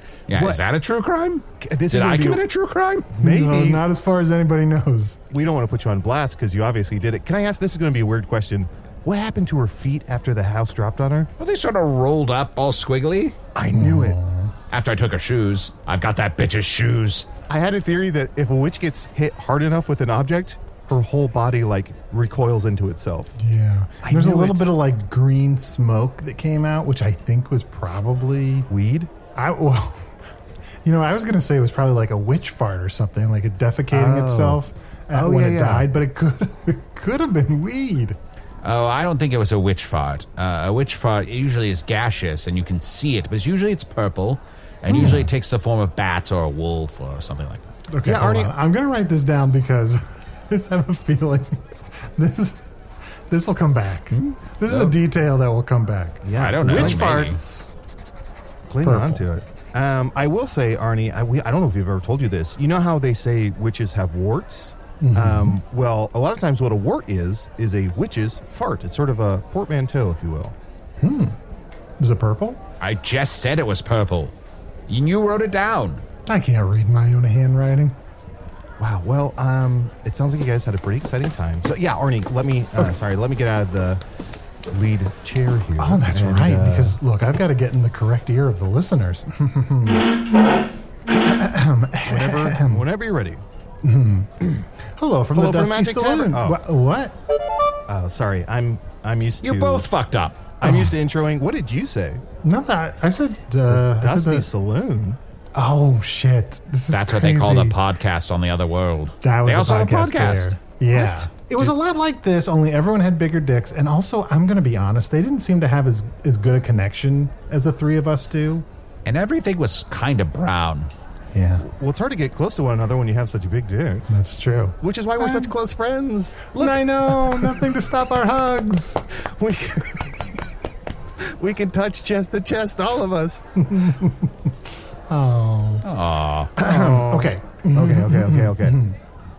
Yeah, is What? that a true crime? this is Did gonna I be- commit a true crime? Maybe. No, not as far as anybody knows. we don't want to put you on blast because you obviously did it. Can I ask? This is going to be a weird question. What happened to her feet after the house dropped on her? Well, they sort of rolled up all squiggly I knew it. after I took her shoes. I've got that bitch's shoes. I had a theory that if a witch gets hit hard enough with an object, her whole body like recoils into itself. Yeah. I There's a knew little it. bit of like green smoke that came out, which I think was probably Weed? I well you know, I was gonna say it was probably like a witch fart or something, like it defecating Oh. itself uh, Oh, when yeah, it yeah. died, but it could it could have been weed. Oh, I don't think it was a witch fart. Uh, a witch fart usually is gaseous and you can see it, but it's usually it's purple, and Hmm. usually it takes the form of bats or a wolf or something like that. Okay, Yeah, hold Arnie- on. I'm gonna write this down because I just have a feeling this this will come back. This is a detail that will come back. Yeah, I don't know. maybe. Witch farts. Cling Purple. on to it. Um, I will say, Arnie, I, we, I don't know if you've ever told you this. You know how they say witches have warts? Um, well, a lot of times what a wart is, is a witch's fart. It's sort of a portmanteau, if you will. Is it purple? I just said it was purple. You, you wrote it down. I can't read my own handwriting. Wow. Well, um, it sounds like you guys had a pretty exciting time. So yeah, Arnie, let me. Uh, Sorry, let me get out of the lead chair here. Oh, that's And, right. uh, Because look, I've got to get in the correct ear of the listeners. Whenever, whenever you're ready. Hello from Hello the from Dusty Magic Saloon. Tavern. Oh. Wha- What? Uh, sorry, I'm I'm used You to. both fucked up. I'm used to introing. What did you say? No, that I said. Uh, I said Dusty the- Saloon. oh shit! This is That's what they call the crazy. podcast on the other world. That was they also a podcast. have a podcast. there. Yeah. It was a lot like this, only everyone had bigger dicks. And also, I'm going to be honest, they didn't seem to have as, as good a connection as the three of us do. And everything was kind of brown. Yeah, Well, it's hard to get close to one another when you have such a big dick. that's true. Which is why we're such close friends. Look, I know, nothing to stop our hugs. We we can touch chest to chest, all of us. Okay. Okay, okay, okay, okay. Mm-hmm.